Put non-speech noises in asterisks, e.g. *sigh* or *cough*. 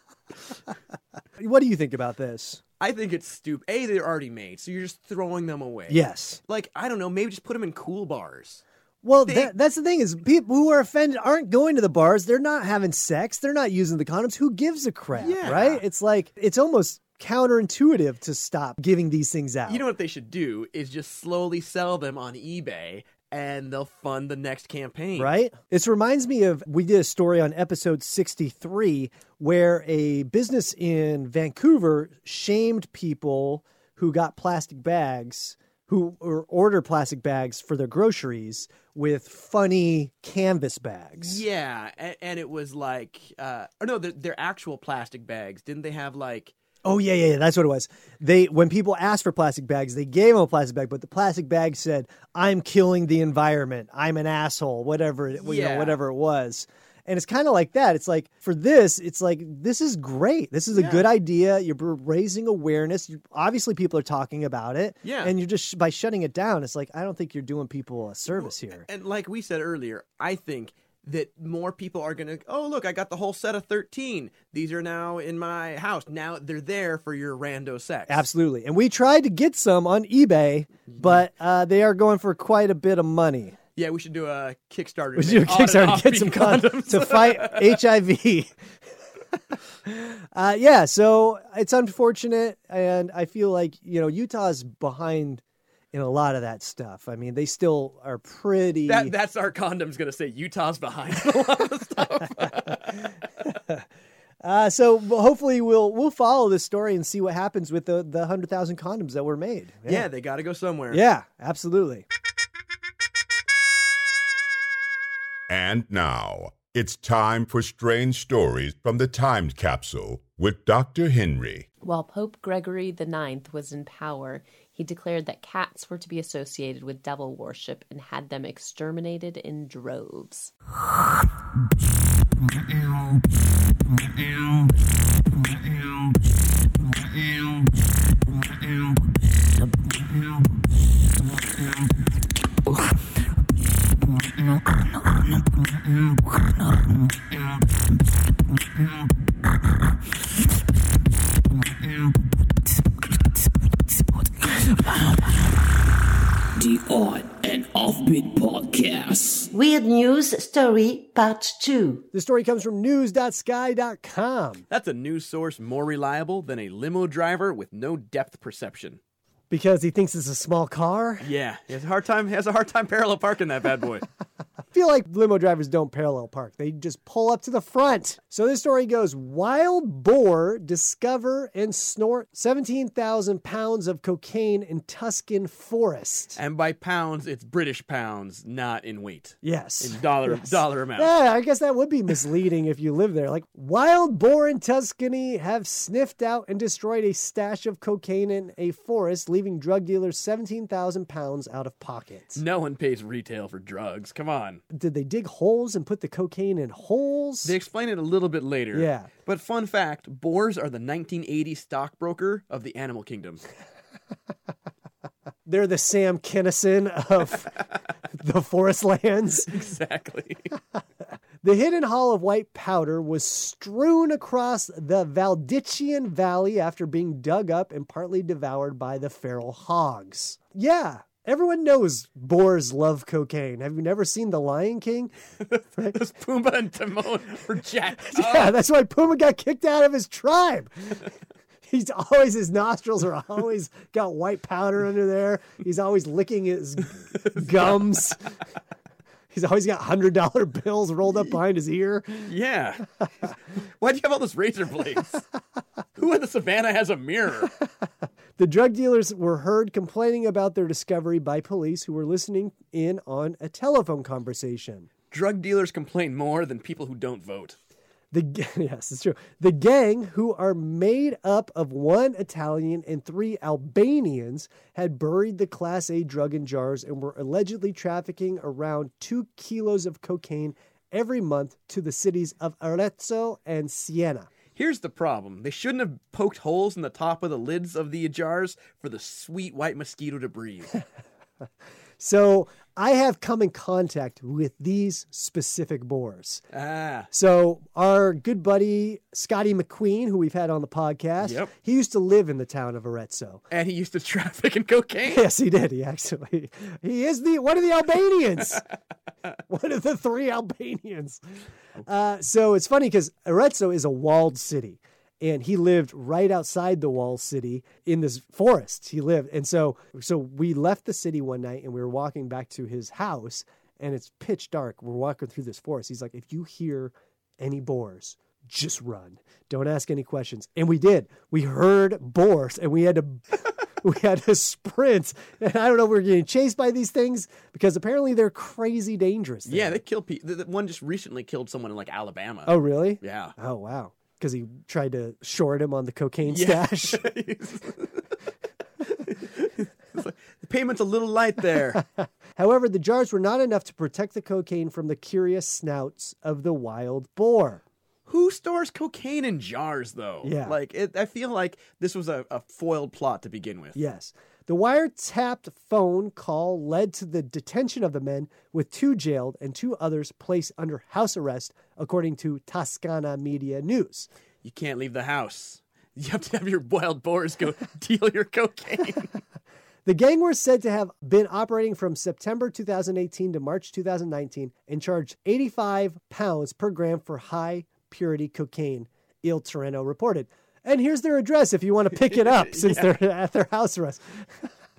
What do you think about this? *laughs* I think it's stupid. A, they're already made, so you're just throwing them away. Yes. Like, I don't know, maybe just put them in cool bars. Well, that, that's the thing is people who are offended aren't going to the bars. They're not having sex. They're not using the condoms. Who gives a crap, Yeah. right? It's like it's almost counterintuitive to stop giving these things out. You know what they should do is just slowly sell them on eBay and they'll fund the next campaign. Right? This reminds me of we did a story on episode 63 where a business in Vancouver shamed people who got plastic bags who or ordered plastic bags for their groceries with funny canvas bags. Yeah. And, and it was like, uh, or no, they're, they're actual plastic bags. Didn't they have like, Oh yeah, yeah, yeah, that's what it was. They when people asked for plastic bags, they gave them a plastic bag, but the plastic bag said, "I'm killing the environment. I'm an asshole." Whatever, it, you know, Yeah. whatever it was. And it's kind of like that. It's like for this, it's like this is great. This is a good idea. You're br- raising awareness. You, obviously, people are talking about it. Yeah. and you're just by shutting it down. It's like I don't think you're doing people a service here. and like we said earlier, I think that more people are going to, oh, look, I got the whole set of 13. These are now in my house. Now they're there for your rando sex. Absolutely. And we tried to get some on eBay, Mm-hmm. but uh, they are going for quite a bit of money. Yeah, we should do a Kickstarter. We should do a Kickstarter to get some condoms to fight HIV. *laughs* uh, yeah, so it's unfortunate, and I feel like you know Utah's behind. in a lot of that stuff. I mean, they still are pretty. *laughs* That, that's our condom's going to say Utah's behind on a lot of stuff. Uh, so hopefully we'll we'll follow this story and see what happens with the the hundred thousand condoms that were made. yeah. they got to go somewhere. yeah, absolutely. And now, it's time for Strange Stories from the Time Capsule with Dr. Henry. While Pope Gregory IX was in power, he declared that cats were to be associated with devil worship and had them exterminated in droves. The On and Offbeat Podcast. Weird News Story Part 2. The story comes from news.sky.com That's a news source more reliable than a limo driver with no depth perception. because he thinks it's a small car. Yeah, he has a hard time. Has a hard time parallel parking that bad boy. I feel like limo drivers don't parallel park. They just pull up to the front. So this story goes wild boar discover and snort 17,000 pounds of cocaine in Tuscan forest. *laughs* and by pounds, it's British pounds, not in weight. Yes. In dollar dollar amount. Yeah, I guess that would be misleading if you live there. Like, wild boar in Tuscany have sniffed out and destroyed a stash of cocaine in a forest, leaving drug dealers 17,000 pounds out of pocket. No one pays retail for drugs. Come on. Did they dig holes and put the cocaine in holes? They explain it a little bit later. Yeah. But fun fact boars are the 1980 stockbroker of the animal kingdom. *laughs* They're the Sam Kinnison of *laughs* the forest lands. exactly. The hidden hall of white powder was strewn across the Valdichian Valley after being dug up and partly devoured by the feral hogs. Yeah, everyone knows boars love cocaine. Have you never seen The Lion King? Those Pumbaa and Timon were jacked *laughs* up. Yeah, that's why Puma got kicked out of his tribe. He's always his nostrils are always got white powder under there. He's always licking his gums. He's always got hundred dollar bills rolled up behind his ear. Yeah. *laughs* Why'd you have all those razor blades? Who in the savannah has a mirror? The drug dealers were heard complaining about their discovery by police who were listening in on a telephone conversation. Drug dealers complain more than people who don't vote. The g- *laughs* yes, it's true. The gang, who are made up of one Italian and three Albanians, had buried the Class A drug in jars and were allegedly trafficking around two kilos of cocaine every month to the cities of Arezzo and Siena. Here's the problem they shouldn't have poked holes in the top of the lids of the jars for the sweet white mosquito to breathe. So I have come in contact with these specific boars. ah. So our good buddy Scotty McQueen, who we've had on the podcast, Yep. he used to live in the town of Arezzo. And he used to traffic in cocaine. Yes, he did. He actually he is the one of the Albanians, one of the three Albanians. Uh, so it's funny because Arezzo is a walled city, and he lived right outside the walled city in this forest. He lived, and so so we left the city one night, and we were walking back to his house, and it's pitch dark. We're walking through this forest. He's like, if you hear any boars. Just run. Don't ask any questions. And we did. We heard boars and we had to *laughs* we had to sprint. And I don't know, we were getting chased by these things because apparently they're crazy dangerous. there. Yeah, they kill people. The one just recently killed someone in like Alabama. Oh, really? Yeah. Oh, wow. Because he tried to short him on the cocaine Yeah. stash. It's like, the payment's a little light there. However, the jars were not enough to protect the cocaine from the curious snouts of the wild boar. Who stores cocaine in jars, though? Yeah. Like, it, I feel like this was a, a foiled plot to begin with. Yes. The wiretapped phone call led to the detention of the men, with two jailed and two others placed under house arrest, according to Toscana Media News. You can't leave the house. *laughs* You have to have your wild boars go *laughs* deal your cocaine. *laughs* The gang were said to have been operating from September 2018 to March 2019 and charged 85 pounds per gram for high purity cocaine, Il Torino *laughs* reported. And here's their address if you want to pick it up since they're at their house arrest.